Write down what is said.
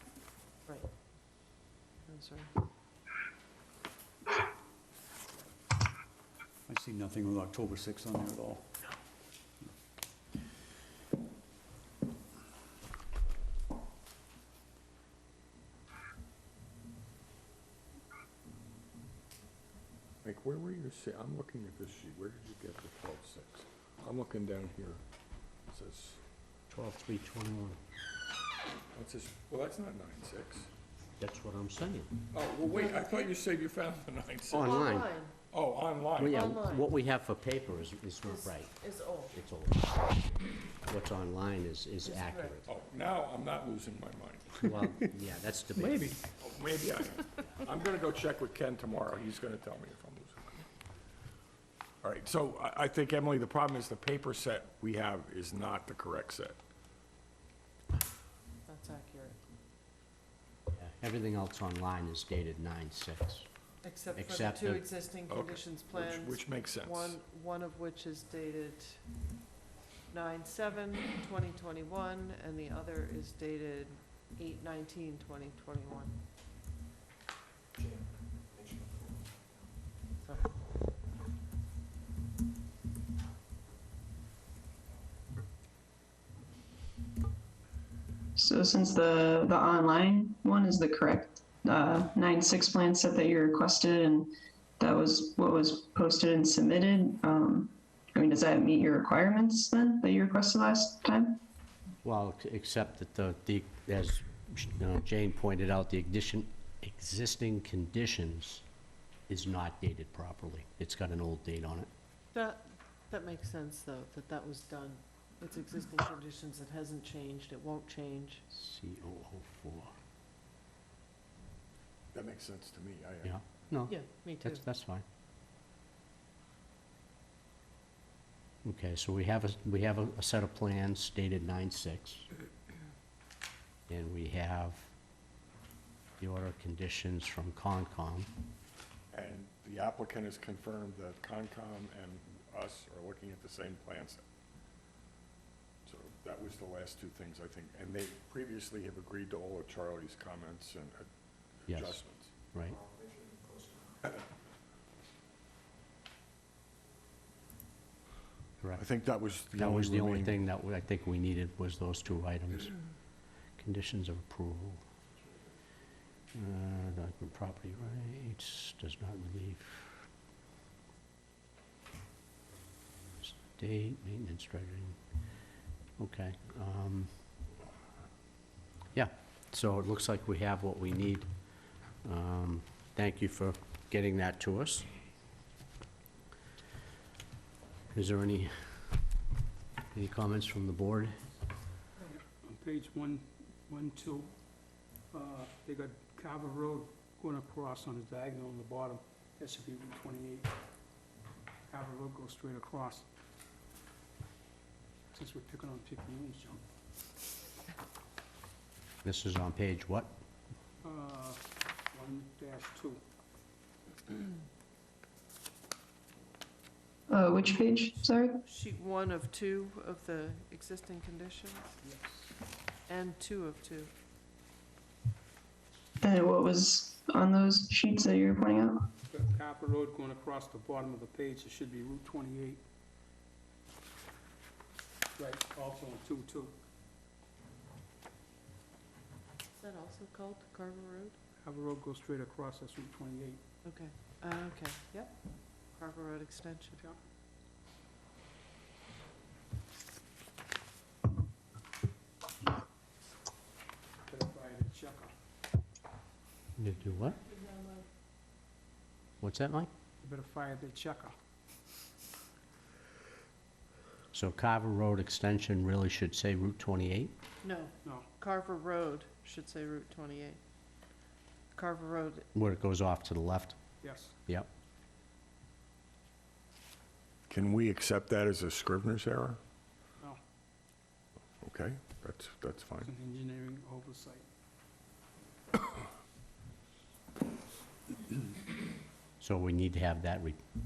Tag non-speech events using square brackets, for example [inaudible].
Right. I'm sorry. I see nothing with October 6th on there at all. Like, where were you, see, I'm looking at this sheet, where did you get the twelve-six? I'm looking down here, it says, Twelve, three, twenty-one. what's this, well, that's not nine-six. That's what I'm saying. Oh, well, wait, I thought you said you found the nine-six. Online. Oh, Well, online. yeah, Online. what we have for paper is, is not Is- right. Is old. It's old. What's online is, is accurate. Oh, now I'm not losing my mind. Well, yeah, [laughs] that's debatable. Maybe. Oh, Maybe I am. I'm gonna go check with Ken tomorrow, he's gonna tell me if I'm losing. my mind. All right, so I, I think, Emily, the problem is the paper set we have is not the correct set. That's accurate. Everything else online is dated nine-six. Except for the Except two the- existing Okay. conditions Which, plans. which makes sense. One, one of which is dated nine seven, twenty twenty-one, and the other is dated eight nineteen, twenty twenty-one. So, So since the, the online one is the correct uh, 9-6 plan set that you requested and that was what was posted and submitted, um, I mean, does that meet your requirements then that you requested last time? Well, ex- except that the, the, as uh, Jane pointed out, the ignition, existing conditions is not dated properly. It's got an old date on it. That, that makes sense, though, that that was done. It's existing conditions, it hasn't changed, it won't change. C O O four. That makes sense to me, I, Yeah, no, Yeah, me too. that's, that's fine. Okay, so we have a, we have a, a set of plans dated nine-six. And we have the order of conditions from Concom. And the applicant has confirmed that Concom and us are looking at the same plan set. So that was the last two things, I think, and they previously have agreed to all of Charlie's comments and uh, Yes. adjustments. right? I Correct. think that was the That was only the only remaining. thing that we- I think we needed was those two items. Conditions of approval. Uh, document property rights does not relieve. State maintenance dredging. Okay. um, Yeah, so it looks like we have what we need. Um, Thank you for getting that to us. Is there any any comments from the board? On page one, one, two, uh, they got Carver Road going across on the diagonal on the bottom, that should be Route twenty-eight. Carver Road goes straight across. Since we're picking on Picayune, John. This is on page what? Uh, one dash two, Uh, which page, sorry? Sheet one of two of the existing conditions, yes. and two of two. And what was on those sheets that you were pointing out? Got Carver Road going across the bottom of the page, it should be Route twenty-eight. Right, also on two, two, Is that also called Carver Road? Carver Road goes straight across, that's Route twenty-eight. Okay, uh, okay, yep, Carver Road Extension. Yeah. Identify the checker. You do what? What's that, Mike? You better fire the checker. So Carver Road Extension really should say Route 28? No, No, Carver Road should say Route twenty-eight. Carver Road, Where it goes off to the left? yes. Yep. Can we accept that as a Scrivener's error? No, Okay, that's, that's it's fine. an engineering oversight. So we need to have that re-